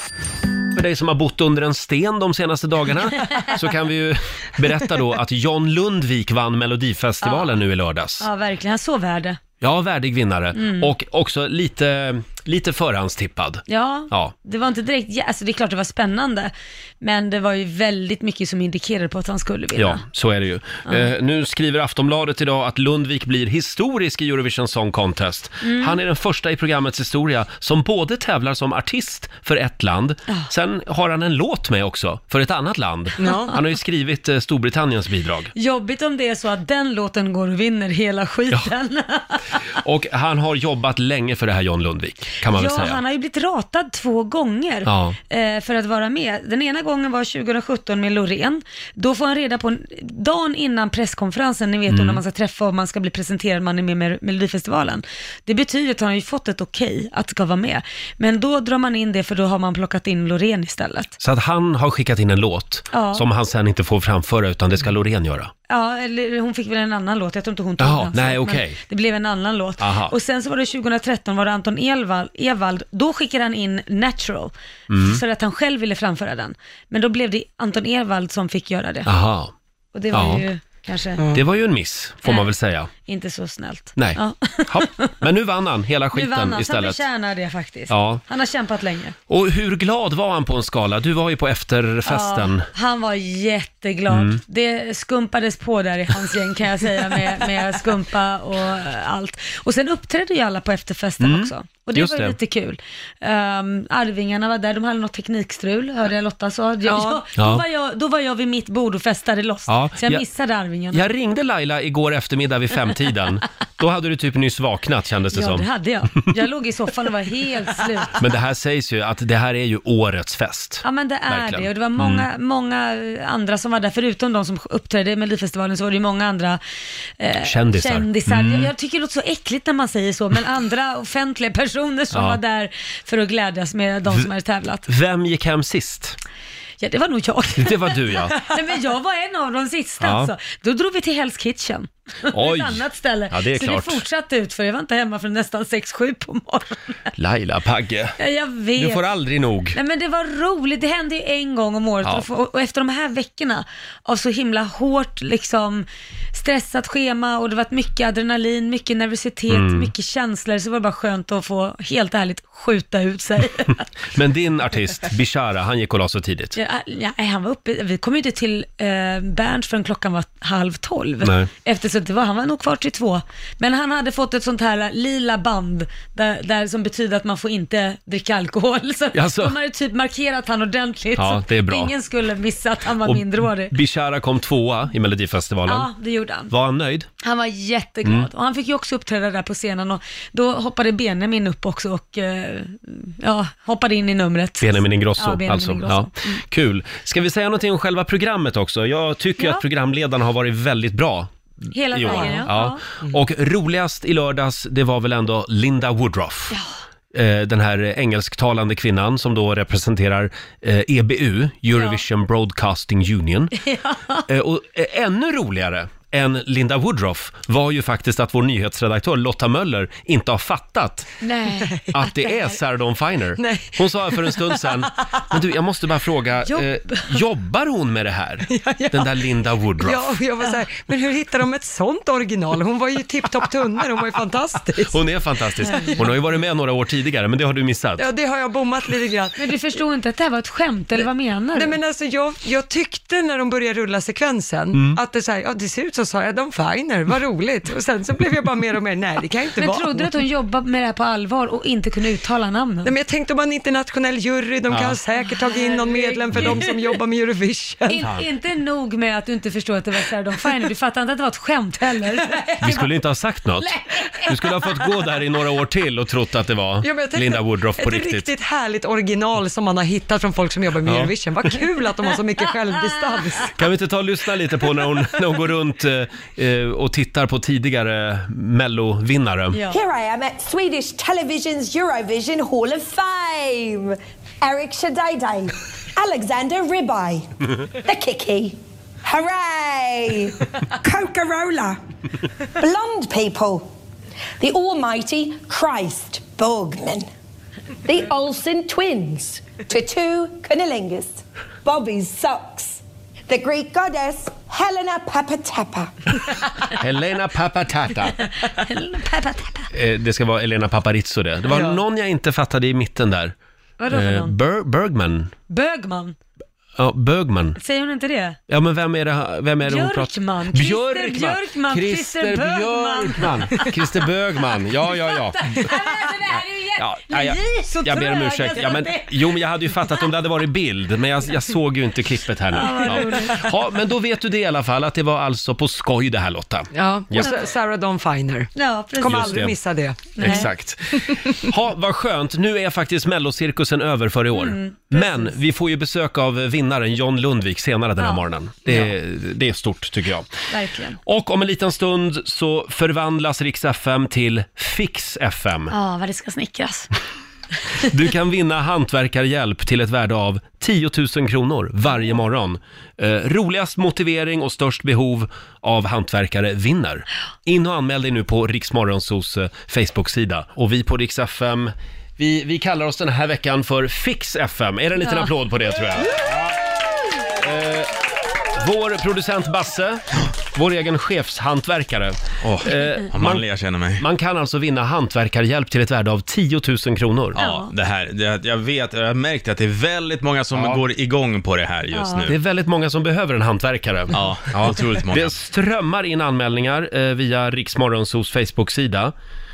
För dig som har bott under en sten de senaste dagarna så kan vi ju berätta då att John Lundvik vann Melodifestivalen nu i lördags. Ja, verkligen. Han så värd det. Ja, värdig vinnare och också lite, lite förhandstippad. Mm. Ja, Ja. det var inte direkt, ja, alltså det är klart det var spännande, men det var ju väldigt mycket som indikerade på att han skulle vinna. Ja, så är det ju. Eh, nu skriver Aftonbladet idag att Lundvik blir historisk i Eurovision Song Contest. Mm. Han är den första i programmets historia som både tävlar som artist för ett land, Ah. sen har han en låt med också, för ett annat land. Han har ju skrivit eh, Storbritanniens bidrag. Jobbigt om det är så att den låten går och vinner hela skiten. Och han har jobbat länge för det här John Lundvik, kan man Ja, väl säga. han har ju blivit ratad två gånger Ja. eh, för att vara med. Den ena gången var 2017 med Loreen. Då får han reda på, dagen innan presskonferensen, ni vet Mm. då när man ska träffa och man ska bli presenterad, man är med med Melodifestivalen. Det betyder att han har ju fått ett okej att ska vara med. Men då drar man in det för då har man plockat in Loreen istället. Så att han har skickat in en låt Ja. Mm. som han sen inte får framföra, utan det ska Loreen göra. Ja, eller hon fick väl en annan låt. Jag tror inte hon tog Jaha, den. nej, Men okej. Det blev en annan låt. Aha. Och sen så var det 2013, var det Anton Elvald, Evald. Då skickade han in Natural, Mm. för att han själv ville framföra den. Men då blev det Anton Elvald som fick göra det. Aha. Och det var Ja. ju kanske Det var ju en miss, får man väl säga. inte så snällt. Nej. Ja. Ja. Men nu vann han hela Nu skiten vann han, så han istället. förtjänar det faktiskt. Ja. Han har kämpat länge. Och hur glad var han på en skala? Du var ju på efterfesten. Ja, han var jätteglad. Mm. Det skumpades på där i hans gäng kan jag säga med, med skumpa och eh, allt. Och sen uppträdde ju alla på efterfesten också. Och det Mm. Just var ju det. lite kul. Ehm, Arvingarna var där, de hade något teknikstrul, hörde jag Lotta sa. Jag, jag, Ja. då, var jag, då var jag vid mitt bord och festade loss, Ja, så jag, jag- missade Arvingarna. Jag ringde Laila igår eftermiddag vid femtiden. Då hade du typ nyss vaknat kändes det ja, det som. hade jag. Jag låg i soffan och var helt slut. Men det här sägs ju att det här är ju årets fest. Ja men det är Verkligen. Mm. det och det var många, många eh, andra som var där, förutom de som uppträdde i Melodifestivalen så var det ju många andra eh, Kändisar. Mm. kändisar. Jag, jag tycker det låter så äckligt när man säger så, men andra offentliga personer som Ja. var där för att glädjas med de som hade tävlat. Vem gick hem sist? Ja det var nog jag. Det var du ja. Nej men jag var en av de sista Ja. alltså. Då drog vi till Hell's Kitchen. Oj. ett annat ställe. Ja, det är så klart. det fortsatte ut för jag var inte hemma förrän nästan 6-7 på morgonen. Laila Pagge, Ja, jag vet. du får aldrig nog. Nej men det var roligt, det hände ju en gång om året Ja. och, få- och efter de här veckorna av så himla hårt liksom stressat schema och det var mycket adrenalin, mycket nervositet, Mm. mycket känslor så var det bara skönt att få helt ärligt skjuta ut sig. Men din artist, Bishara, han gick och la sig tidigt. ja, äh, ja, han var uppe, vi kom ju inte till eh, Berns förrän klockan var halv tolv. Nej. Eftersom det var, han var nog kvar till två. Men han hade fått ett sånt här lila band där, där som betyder att man får inte dricka alkohol. Så Jaså? de hade typ markerat han ordentligt. Ja, det är bra. Ingen skulle missa att han var Och minderårig. Bishara kom tvåa i Melodifestivalen. Ja, det gjorde han. Var han nöjd? Han var jätteglad Mm. och han fick ju också uppträda där på scenen och då hoppade Benjamin upp också och eh, ja, hoppade in i numret. Benjamin Ingrosso, Ja, Benjamin alltså. Ingrosso. Mm. Ja. Kul. Ska vi säga någonting om själva programmet också? Jag tycker Ja. att programledaren har varit väldigt bra. Hela i år. vägen, ja. ja. Och roligast i lördags, det var väl ändå Linda Woodruff. Eh, Den här engelsktalande kvinnan som då representerar eh, EBU, Eurovision Broadcasting Union. Eh, Och eh, ännu roligare än Linda Woodruff var ju faktiskt att vår nyhetsredaktör Lotta Möller inte har fattat Nej. att det är Sarah Dawn Finer. Hon sa för en stund sedan, men du jag måste bara fråga, Jobb- eh, jobbar hon med det här? Den där Linda Woodruff. Ja, och jag var så här, men hur hittar de ett sånt original? Hon var ju tipptopp tunnor, hon var ju fantastisk. Hon är fantastisk. Hon har ju varit med några år tidigare, men det har du missat. Ja, det har jag bommat lite grann. Men du förstod inte att det här var ett skämt, eller vad menar du? Nej men alltså jag, jag tyckte när de började rulla sekvensen Mm. att det, så här, ja, det ser ut som Sara Dawn Finer, vad roligt. Och sen så blev jag bara mer och mer, nej det kan ju inte Men vara trodde du hon. att hon jobbade med det här på allvar och inte kunde uttala namnen? Nej, men jag tänkte om en internationell jury, de kan säkert tagit in någon medlem för de som jobbar med Eurovision. In, inte nog med att du inte förstod att det var Sarah Dawn Finer, du fattade inte att det var ett skämt heller. Vi skulle inte ha sagt något. Du skulle ha fått gå där i några år till och trott att det var Ja, men jag tänkte, Linda Woodruff på ett riktigt. riktigt härligt original som man har hittat från folk som jobbar med Ja. Eurovision. Vad kul att de har så mycket självdistans. Kan vi inte ta och lyssna lite på när hon, när hon går runt eh, eh, och tittar på tidigare Mello-vinnare? Ja. Here I am at Swedish Television's Eurovision Hall of Fame. Eric Shadidai, Alexander Ribeye, the Kiki, hooray, Coca-Cola, blonde people, the almighty Christ Borgman, the Olsen twins, Tattoo Cunnilingus, Bobby's socks, the Greek goddess Helena Papatapa. Helena Papatata. Pappa, pappa. Eh, det ska vara Elena Paparizou det. Det var någon jag inte fattade i mitten där. Eh, Vadå för någon? Ber- Bergman? Bögman? Ja, Bögman. Säger hon inte det? Ja, men vem är det, vem är det hon pratar Björkman. Christer Björkman. Christer Christer Björkman! Christer Bögman, ja, ja, ja. Nej, men alltså, det här är ju jätte- Ja, nej, jag, Ni är så jag ber om tröga ursäkt. så Ja, men, att det- jo, men jag hade ju fattat om det hade varit bild, men jag, jag såg ju inte klippet här nu. Ja. Ja, men då vet du det i alla fall, att det var alltså på skoj det här Lotta. Ja, Ja. och så Sarah Dawn Finer. Ja, precis. Kommer Just aldrig det. missa det. Nej. Exakt. Ha, vad skönt, nu är faktiskt mellocirkusen över för i år. Mm, men vi får ju besök av vinnaren John Lundvik senare den här Ja. morgonen. Det, är- det är stort tycker jag. Verkligen. Och om en liten stund så förvandlas Rix FM till Fix FM. Ja, ah, vad det ska snickras. Du kan vinna hantverkarhjälp till ett värde av 10 000 kronor varje morgon. Eh, roligast motivering och störst behov av hantverkare vinner. In och anmäl dig nu på Riksmorgonsos eh, Facebook-sida. Och vi på Rix FM, vi, vi kallar oss den här veckan för Fix FM. Är det en liten applåd på det tror jag? Eh, Vår producent Basse, vår e- egen chefshantverkare. Åh, Eh, vad manlig jag känner mig. Man kan alltså vinna hantverkarhjälp till ett värde av 10 000 kronor. Ja, det här, det, jag vet, jag har märkt att det är väldigt många som går igång på det här just Det är nu. väldigt många som behöver en hantverkare. Ja, otroligt många. Det strömmar in anmälningar eh, via Riksmorgonsos Facebook-sida.